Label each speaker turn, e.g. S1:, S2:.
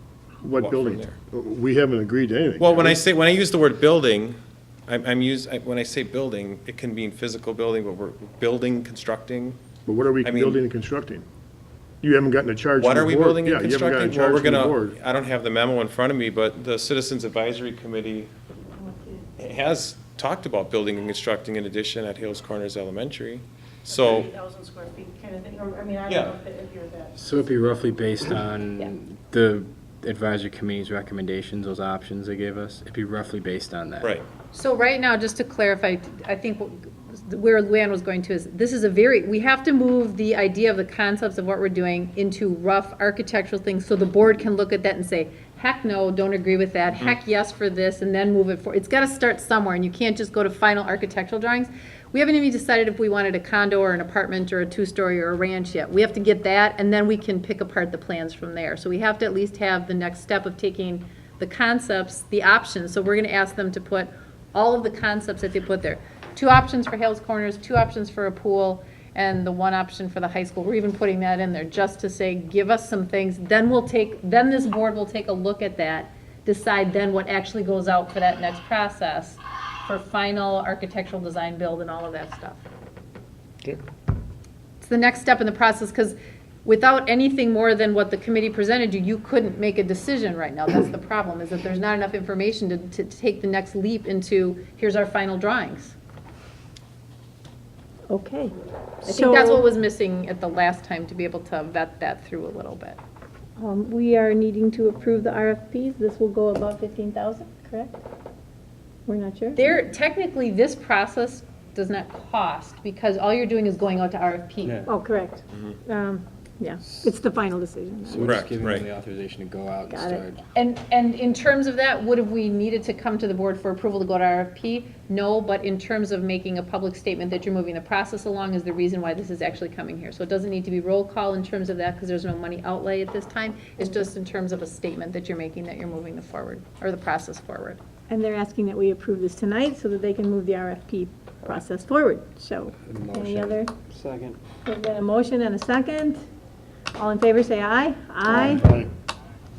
S1: What
S2: What
S1: from
S2: building? We haven't agreed to anything.
S1: well, when I
S2: have we?
S1: say, when I use the word building, I'm, I'm use, I- when I say building, it can mean physical building, but we're building, constructing.
S2: But what are we
S1: I mean-
S2: building and constructing? You haven't gotten a charge from
S1: What
S2: the
S1: are
S2: board.
S1: we building and
S2: Yeah, you haven't
S1: constructing? Well,
S2: gotten a
S1: we're
S2: charge from the
S1: gonna-
S2: board.
S1: I don't have the memo in front of me, but the Citizens Advisory Committee has talked about building and constructing an addition at Hales Corners Elementary. So,
S3: 30,000 square feet kind of thing, or, I mean, I
S1: Yeah.
S3: don't know if you're that.
S4: So it'd be roughly based on the advisory committee's recommendations, those options they gave us, it'd be roughly based on that.
S1: right,
S5: So right now, just to clarify, I think where Luann was going to is, this is a very, we have to move the idea of the concepts of what we're doing into rough architectural things, so the board can look at that and say, heck no, don't agree with that, heck yes for this, and then move it forward. It's gotta start somewhere, and you can't just go to final architectural drawings. We haven't even decided if we wanted a condo or an apartment or a two-story or a ranch yet. We have to get that, and then we can pick apart the plans from there. So we have to at least have the next step of taking the concepts, the options. So we're gonna ask them to put all of the concepts that they put there. Two options for Hales Corners, two options for a pool, and the one option for the high school. We're even putting that in there just to say, give us some things, then we'll take, then this board will take a look at that, decide then what actually goes out for that next process for final architectural design build and all of that stuff. It's the next step in the process, because without anything more than what the committee presented you, you couldn't make a decision right now. That's the problem, is that there's not enough information to, to take the next leap into, here's our final drawings.
S6: Okay.
S5: I think that's what was missing at the last time, to be able to vet that through a little bit.
S6: Um, we are needing to approve the RFPs. This will go above fifteen thousand, correct? We're not sure.
S5: There, technically, this process does not cost, because all you're doing is going out to RFP.
S6: Oh, correct.
S1: Mm-hmm.
S6: Um, yeah, it's the final decision.
S4: So we're
S1: Correct,
S4: just giving
S1: right.
S4: them the authorization to go out and
S6: Got it.
S4: start.
S5: And, and in terms of that, would have we needed to come to the board for approval to go to RFP? No, but in terms of making a public statement that you're moving the process along is the reason why this is actually coming here. So it doesn't need to be roll call in terms of that, because there's no money outlay at this time. It's just in terms of a statement that you're making that you're moving the forward, or the process forward.
S6: And they're asking that we approve this tonight so that they can move the RFP process forward. So, any
S4: Motion.
S6: other?
S4: Second.
S6: There's been a motion and a second. All in favor, say aye. Aye.
S2: Aye.